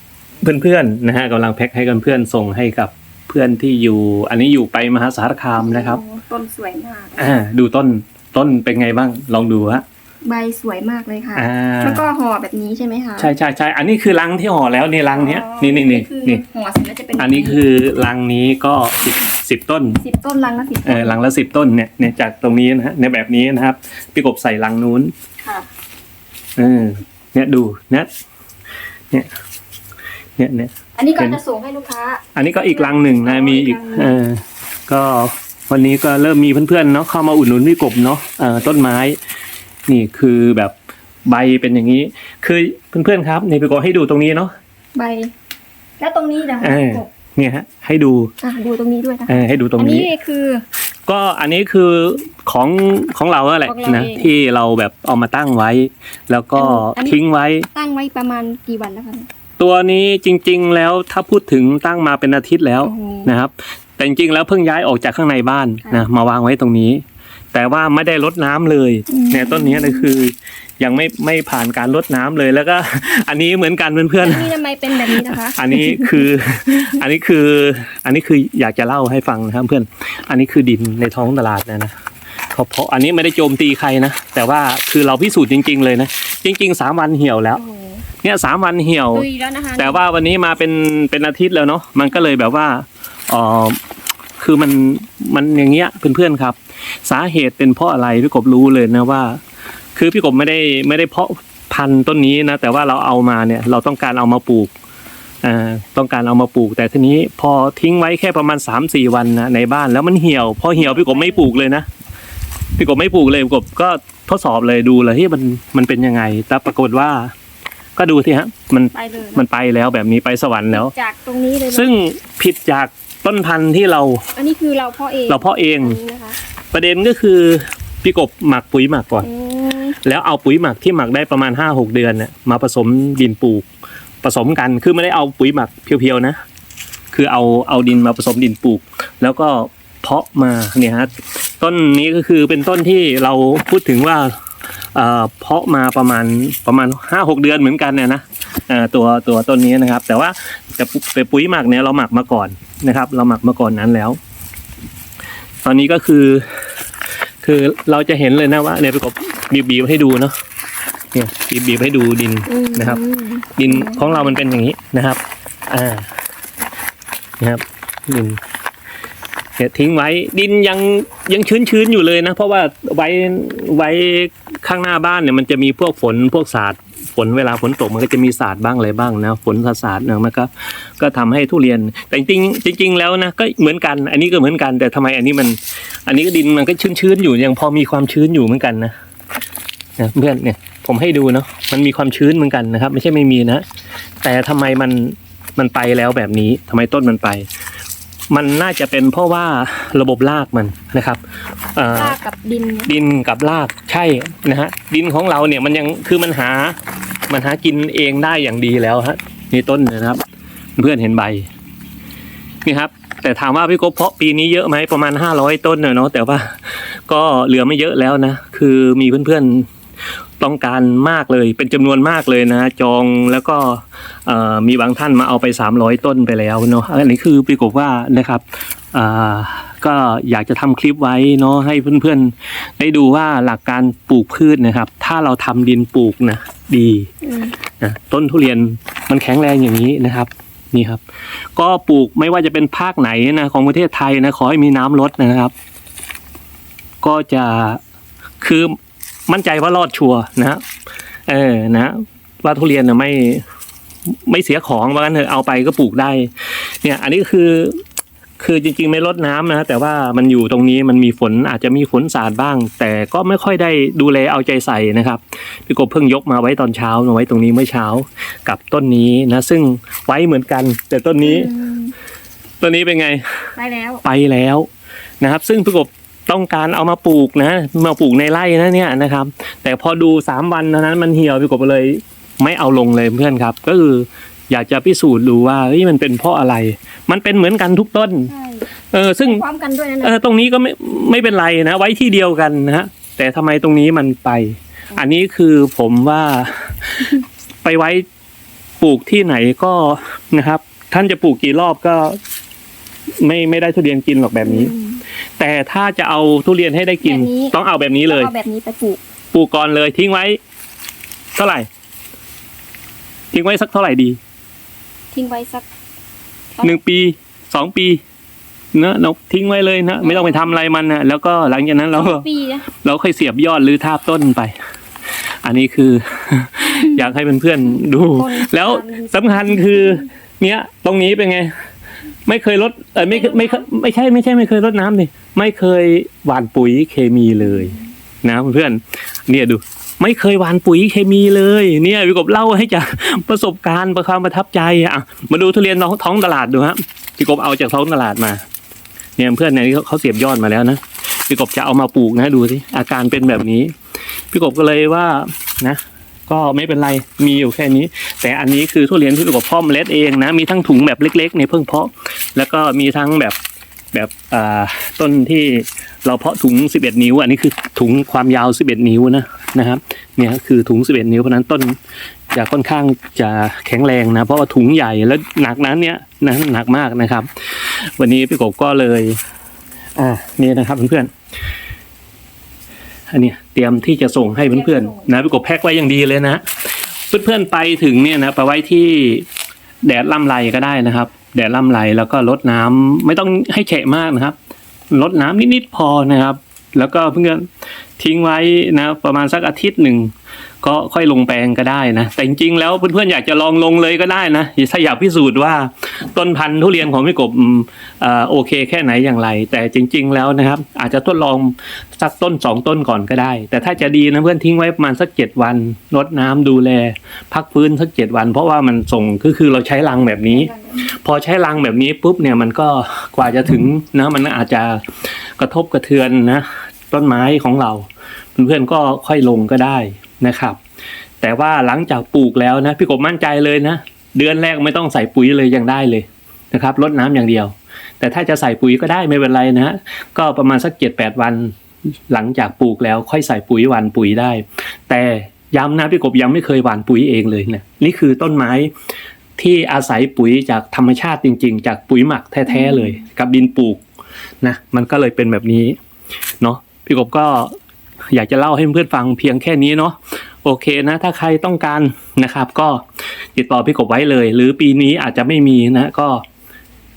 เพื่อนๆนะฮะกำลังแพ็คให้กับเพื่อนส่งให้กับเพื่อนที่อยู่ อันนี้อยู่ไปมหาสารคามนะครับโอ้ต้นสวยมากอ่าดูต้นต้นเป็นไงบ้าง ลองดูฮะใบสวยมากเลยค่ะอ่าแล้วก็ห่อแบบนี้ใช่ไหมคะ ใช่ใช่ใช่ อันนี้คือรังที่ห่อแล้วนี่รังเนี้ยอ๋อนี่นี่นี่คือนี่ห่อเสร็จแล้วจะเป็น อันนี้คือรังนี้ก็สิบ สิบต้นสิบต้นลังละสิบเออรังละสิบต้นเนี่ยเนี่ยจากตรงนี้นะฮะในแบบนี้นะครับ พี่กบใส่รังนู้น ค่ะ เออ เนี่ยดูเนี่ยเนี่ย เนี่ยเนี่ย อันนี้ก็เห็นจะส่งให้ลูกค้า อันนี้ก็อีกรังหนึ่งนะอ๋อมีอีกอีกรังหนึ่งเออ ก็วันนี้ก็เริ่มมีเพื่อนๆเนาะเข้ามาอุดหนุนพี่กบเนาะเออต้นไม้ นี่คือแบบใบเป็นอย่างนี้ คือเพื่อนๆครับนี่พี่กบให้ดูตรงนี้เนาะ ใบ แล้วตรงนี้นะคะเออพี่กบ เนี่ยฮะให้ดูอะดูตรงนี้ด้วยนะเออให้ดูตรงอันนี้ นี้คือ ก็อันนี้คือของของเราแหละของเรานะเองที่เราแบบเอามาตั้งไว้ แล้วก็อันนี้ ทิ้งไว้ ตั้งไว้ประมาณกี่วันแล้วคะเนี่ยตัวนี้จริง ๆ แล้วถ้าพูดถึงตั้งมาเป็นอาทิตย์แล้วโอ้โหนะครับ แต่จริงๆแล้วเพิ่งย้ายออกจากข้างในบ้านค่ะ นะมาวางไว้ตรงนี้ แต่ว่าไม่ได้รดน้ำเลยอืมเนี่ยต้นนี้นะคือ ยังไม่ไม่ผ่านการรดน้ำเลยแล้วก็ อันนี้เหมือนกันเพื่อนอันนี้ทำไมเป็นแบบนี้นะคะๆอันนี้คือ อันนี้คือ อันนี้คืออยากจะเล่าให้ฟังนะครับเพื่อน อันนี้คือดินในท้องตลาดนะนะเขาเพราะอันนี้ไม่ได้โจมตีใครนะแต่ว่าคือเราพิสูจน์จริง ๆ เลยนะจริงๆสามวันเหี่ยวแล้วโอ้โหเนี่ยสามวันเหี่ยวดุยแล้วนะคะแต่ว่าวันนี้มาเป็นเป็นอาทิตย์แล้วเนาะมันก็เลยแบบว่าเออคือมันมันอย่างเงี้ยเพื่อนๆครับ สาเหตุเป็นเพราะอะไรพี่กบรู้เลยนะว่า คือพี่กบไม่ได้ไม่ได้เพาะพันธุ์ต้นนี้นะแต่ว่าเราเอามาเนี่ยเราต้องการเอามาปลูกอ่าต้องการเอามาปลูก แต่ทีนี้พอทิ้งไว้แค่ประมาณสามสี่วันนะในบ้านแล้วมันเหี่ยวพอเหี่ยวพี่กบไม่ปลูกเลยนะพี่กบไม่ปลูกเลยพี่กบก็ทดสอบเลยดูเลยที่มันมันเป็นยังไง แต่ปรากฏว่า ก็ดูสิฮะ มันไปเลยนะมันไปแล้วแบบนี้ไปสวรรค์แล้ว จากตรงนี้เลยนะซึ่งผิดจากต้นพันธุ์ที่เรา อันนี้คือเราเพาะเองเราเพาะเองอันนี้นะคะ ประเด็นก็คือพี่กบหมักปุ๋ยหมักก่อนอืมแล้วเอาปุ๋ยหมักที่หมักได้ประมาณห้าหกเดือนเนี่ยมาผสมดินปลูกผสมกันคือไม่ได้เอาปุ๋ยหมักเพียวๆนะ คือเอาเอาดินมาผสมดินปลูก แล้วก็เพาะมาเนี่ยฮะต้นนี้ก็คือเป็นต้นที่เราพูดถึงว่าเอ่อเพาะมาประมาณประมาณห้าหกเดือนเหมือนกันเนี่ยนะเอ่อตัวตัวต้นนี้นะครับ แต่ว่าแต่ปุแต่ปุ๋ยหมักเนี่ยเราหมักมาก่อนนะครับ เราหมักมาก่อนนั้นแล้ว ตอนนี้ก็คือ คือเราจะเห็นเลยนะว่าเนี่ยไปกบบีบบีบให้ดูเนาะเนี่ยบีบบีบให้ดูดินนะครับ ดินของเรามันเป็นอย่างนี้นะครับ อ่านะครับดินเนี่ยทิ้งไว้ดินยังยังชื้นชื้นอยู่เลยนะ เพราะว่าไว้ไว้ข้างหน้าบ้านเนี่ยมันจะมีพวกฝนพวกสาด ฝนเวลาฝนตกมันก็จะมีสาดบ้างอะไรบ้างนะฝนสาดสาดๆนะมันก็ก็ทำให้ทุเรียน แต่จริงจริงแล้วนะก็เหมือนกัน อันนี้ก็เหมือนกัน แต่ทำไมอันนี้มัน อันนี้ก็ดินมันก็ชื้นชื้นๆอยู่ยังพอมีความชื้นอยู่เหมือนกันนะนะเพื่อนเนี่ยผมให้ดูเนาะมันมีความชื้นเหมือนกันนะครับ ไม่ใช่ไม่มีนะ แต่ทำไมมันมันไปแล้วแบบนี้ทำไมต้นมันไป มันน่าจะเป็นเพราะว่าระบบรากมันนะครับเอ่อรากกับดินเนี่ยดินกับรากใช่นะฮะดินของเราเนี่ยมันยังคือมันหา มันหากินเองได้อย่างดีแล้วฮะนี่ต้นนะครับ เพื่อนเห็นใบนี่ครับ แต่ถามว่าพี่กบเพาะปีนี้เยอะไหมประมาณห้าร้อยต้นเนาะแต่ว่า ก็เหลือไม่เยอะแล้วนะคือมีเพื่อนๆ ต้องการมากเลยเป็นจำนวนมากเลยนะจองแล้วก็มีบางท่านมาเอาไปสามร้อยต้นไปแล้วเนาะอันนี้คือพี่กบว่านะครับก็อยากจะทำคลิปไว้เนาะให้เพื่อนๆ ได้ดูว่าหลักการปลูกพืชนะครับ ถ้าเราทำดินปลูกนะดีนะต้นทุเรียนมันแข็งแรงอย่างนี้นะครับนี่ครับ ก็ปลูกไม่ว่าจะเป็นภาคไหนนะของประเทศไทยนะขอให้มีน้ำลดนะครับ ก็จะคือ มั่นใจว่ารอดชัวร์นะฮะเออนะว่าทุเรียนนะไม่ไม่เสียของว่ากันเถอะเอาไปก็ปลูกได้ เนี่ย อันนี้คือ คือจริง ๆ ไม่ลดน้ำนะแต่ว่ามันอยู่ตรงนี้มันมีฝนอาจจะมีฝนสาดบ้าง แต่ก็ไม่ค่อยได้ดูแลเอาใจใส่นะครับพี่กบเพิ่งยกมาไว้ตอนเช้ามาไว้ตรงนี้เมื่อเช้ากับต้นนี้นะ ซึ่งไว้เหมือนกัน แต่ต้นนี้อืมต้นนี้เป็นไง ไปแล้ว ไปแล้วนะครับ ซึ่งพี่กบ ต้องการเอามาปลูกนะ มาปลูกในไร่นะเนี่ยนะครับ แต่พอดูสามวันเท่านั้นมันเหี่ยวพี่กบเลย ไม่เอาลงเลยเพื่อนครับ ก็คืออยากจะพิสูจน์ดูว่าเฮ้ยมันเป็นเพราะอะไร มันเป็นเหมือนกันทุกต้นใช่เออซึ่งพร้อมกันด้วยนะเออตรงนี้ก็ไม่ไม่เป็นไรนะ ไว้ที่เดียวกันนะฮะแต่ทำไมตรงนี้มันไป อันนี้คือผมว่าไปไว้ปลูกที่ไหนก็นะครับ ท่านจะปลูกกี่รอบก็ ไม่ไม่ได้ทุเรียนกินหรอกแบบนี้อืม แต่ถ้าจะเอาทุเรียนให้ได้กิน แบบนี้ ต้องเอาแบบนี้เลย อาแบบนี้ไปปลูกปลูกก่อนเลยทิ้งไว้ เท่าไหร่ ทิ้งไว้สักเท่าไหร่ดี ทิ้งไว้สักหนึ่งปีสองปีเนอะเราทิ้งไว้เลยนะไม่ต้องไปทำอะไรมันนะแล้วก็หลังจากนั้นเราก็ปีนะเราค่อยเสียบยอดหรือทาบต้นไป อันนี้คือ อยากให้เพื่อนๆดู แล้วสำคัญคือ เนี้ยตรงนี้เป็นไง ไม่เคยลดเออไม่เคยไม่เคยไม่ใช่ไม่ใช่ไม่เคยลดน้ำดิไม่เคยหว่านปุ๋ยเคมีเลยนะเพื่อนๆเนี่ยดู ไม่เคยหว่านปุ๋ยเคมีเลย เนี่ยพี่กบเล่าให้จากประสบการณ์ประความประทับใจอะมาดูทุเรียนท้องท้องตลาดดูฮะพี่กบเอาจากท้องตลาดมา เนี่ยเพื่อนเนี่ยเขาเขาเสียบยอดมาแล้วนะพี่กบจะเอามาปลูกนะดูสิอาการเป็นแบบนี้ พี่กบก็เลยว่านะ ก็ไม่เป็นไรมีอยู่แค่นี้ แต่อันนี้คือทุเรียนที่พี่กบเพ่อเมล็ดเองนะมีทั้งถุงแบบเล็กๆในเพิ่งเพาะ แล้วก็มีทั้งแบบแบบต้นที่เราเพาะถุง 11 นิ้ว อันนี้คือถุงความยาว 11 นิ้วนะนะครับเนี่ยคือถุง 11 นิ้วเพราะฉะนั้นต้นจะค่อนข้างจะแข็งแรงนะ เพราะว่าถุงใหญ่แล้วหนักนั้นเนี่ยนะหนักมากนะครับ วันนี้พี่กบก็เลยอ่านี่นะครับเพื่อนๆ อันเนี้ยเตรียมที่จะส่งให้เพื่อนๆนะพี่กบแพ็คไว้อย่างดีเลยนะเพื่อนๆไปถึงเนี่ยนะไปไว้ที่แดดล่ำไรก็ได้นะครับ แดดล่ำไรแล้วก็ลดน้ำไม่ต้องให้แฉะมากนะครับลดน้ำนิดๆพอนะครับ แล้วก็เพื่อนทิ้งไว้นะประมาณสักอาทิตย์หนึ่งก็ค่อยลงแปลงก็ได้นะ แต่จริงๆแล้วเพื่อนๆอยากจะลองลงเลยก็ได้นะถ้าอยากพิสูจน์ว่าต้นพันธุ์ทุเรียนของพี่กบอโอเคแค่ไหนอย่างไร แต่จริง ๆ แล้วนะครับ อาจจะทดลองสักต้นสองต้นก่อนก็ได้ แต่ถ้าจะดีนะเพื่อนทิ้งไว้ประมาณสักเจ็ดวันรดน้ำดูแล พักฟื้นสักเจ็ดวัน เพราะว่ามันส่งก็คือเราใช้รังแบบนี้ พอใช้รังแบบนี้ปุ๊บเนี่ยมันก็กว่าจะถึงนะมันอาจจะกระทบกระเทือนนะ ต้นไม้ของเรา เพื่อนๆก็ค่อยลงก็ได้นะครับ แต่ว่าหลังจากปลูกแล้วนะพี่กบมั่นใจเลยนะ เดือนแรกไม่ต้องใส่ปุ๋ยเลยยังได้เลยนะครับลดน้ำอย่างเดียว แต่ถ้าจะใส่ปุ๋ยก็ได้ไม่เป็นไรนะฮะก็ประมาณสักเจ็ดแปดวันหลังจากปลูกแล้วค่อยใส่ปุ๋ยหว่านปุ๋ยได้ แต่ย้ำนะพี่กบยังไม่เคยหว่านปุ๋ยเองเลยเนะนี่คือต้นไม้ที่อาศัยปุ๋ยจากธรรมชาติจริง ๆ จากปุ๋ยหมักแท้ๆเลย กับดินปลูกนะมันก็เลยเป็นแบบนี้เนาะ พี่กบก็อยากจะเล่าให้เพื่อนฟังเพียงแค่นี้เนาะโอเคนะ ถ้าใครต้องการนะครับ ก็ติดต่อพี่กบไว้เลย หรือปีนี้อาจจะไม่มีนะก็